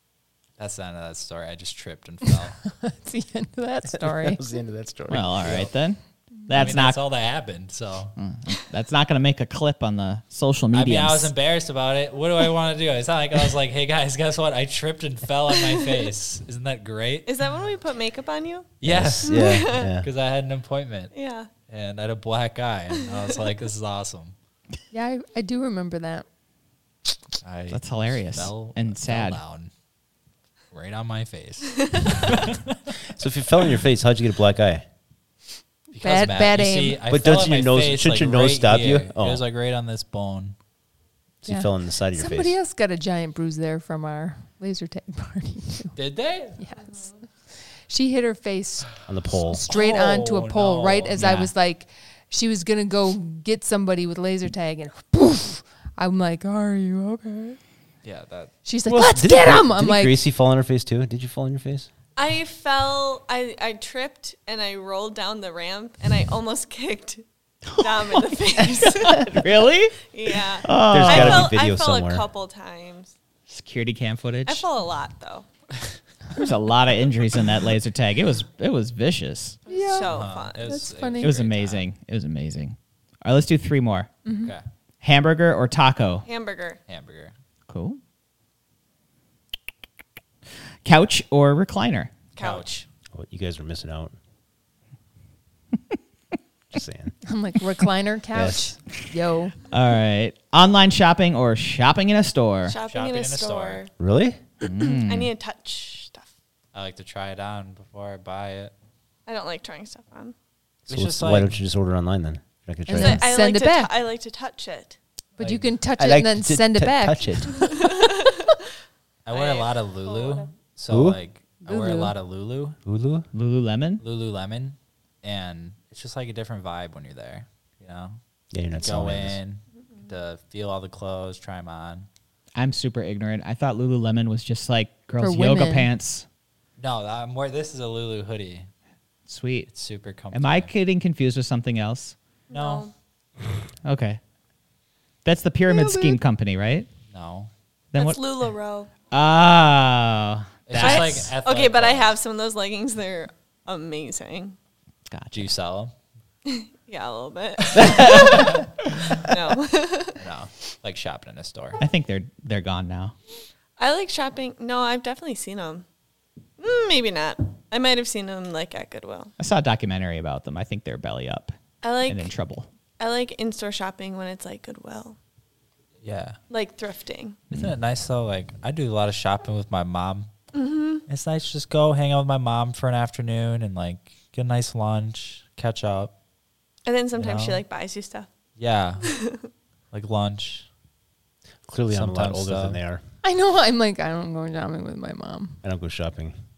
That's the end of that story. I just tripped and fell. I mean, That's the end of that story. was the end of that story. Well, all right then. That's that's not all that happened. So that's not going to make a clip on the social I media. mean, I was embarrassed about it. What do I want to do? It's not like I was like, "Hey guys, guess what? I tripped and fell on my face. Isn't that great?" Is that when we put makeup on you? Yes, Yeah. yeah. because I had an appointment Yeah. and I had a black eye, and I was like, "This is awesome." yeah, I, I do remember that. I That's hilarious fell- and fell sad. down right on my face. So if you fell on your face, how'd you get a black eye? Because, Bad- bad aim. I But fell doesn't on your my nose- face, should like, your nose right stop you? here. Oh. It was like right on this bone. So Yeah. you fell on the side of your Somebody face. else got a giant bruise there from our laser tag party. Too. Did they? Yes. She hit her face On the pole. straight onto Oh, a pole no. right as I Yeah. was like, she was gonna go get somebody with laser tag, and poof! I'm like, "Are you okay?" Yeah, that She's like, "Let's get him!" I'm did like, Gracie fall on her face too? Did you fall on your face? I fell. I, I tripped and I rolled down the ramp and I almost kicked Dom Oh in the face. really yeah. I There's Oh, gotta fell, be video I fell somewhere. a couple times. security cam footage. I fell a lot though. There's a lot of injuries in that laser tag. It was it was vicious. "Yeah." So uh, fun. it was, That's it funny. It was great time. amazing. It was amazing. All right, let's do three more. Okay, Hamburger or taco? Hamburger. hamburger, Cool. Couch or recliner? Couch. Oh, you guys are missing out. Just saying. I'm like recliner couch, Yes. yo. All right. Online shopping or shopping in a store? Shopping, Shopping in a, in a store. store. Really? Hmm. I need to touch stuff. I like to try it on before I buy it. I don't like trying stuff on. It's So what's- just why like don't you just order online then? You're not gonna try And it But then on. I send like it to tou- back. I like to touch it. But Like, you can touch I it like and then to send it t- back. Touch it. I wear a lot of Lulu, so Who? like I wear a Lulu. lot of Lulu, Hulu? Lululemon? Lululemon, and it's just like a different vibe when you're there. You know, Yeah, you're not go selling this. in to feel all the clothes, try them on. I'm super ignorant. I thought Lululemon was just like girls' For yoga women. pants. No, I'm wear this is a Lulu hoodie. Sweet. It's super Am comfortable. I getting confused with something else? No, Okay. That's the Pyramid Scheme Company, right? no. Then That's what? LuLaRoe. Oh, It's that- just like Okay, athletic but I clothes. have some of those leggings. They're amazing. Do you sell Yeah, a little bit. no. them? No, like shopping in a store. I think they're they're gone now. I like shopping. No, I've definitely seen them. Maybe not. I might have seen them like at Goodwill. I saw a documentary about them. I think they're belly up I and in like trouble. I like in-store shopping when it's like Goodwill, Yeah. like thrifting. Isn't it nice though? Like I do a lot of shopping with my mom. Mm-hmm. It's nice to just go hang out with my mom for an afternoon and like get a nice lunch, catch up. And then sometimes she No. like buys you stuff. Yeah. like lunch. Clearly, I'm a lot Sometimes older so. than they are. I know. I'm like, I don't go shopping with my mom. I don't go shopping.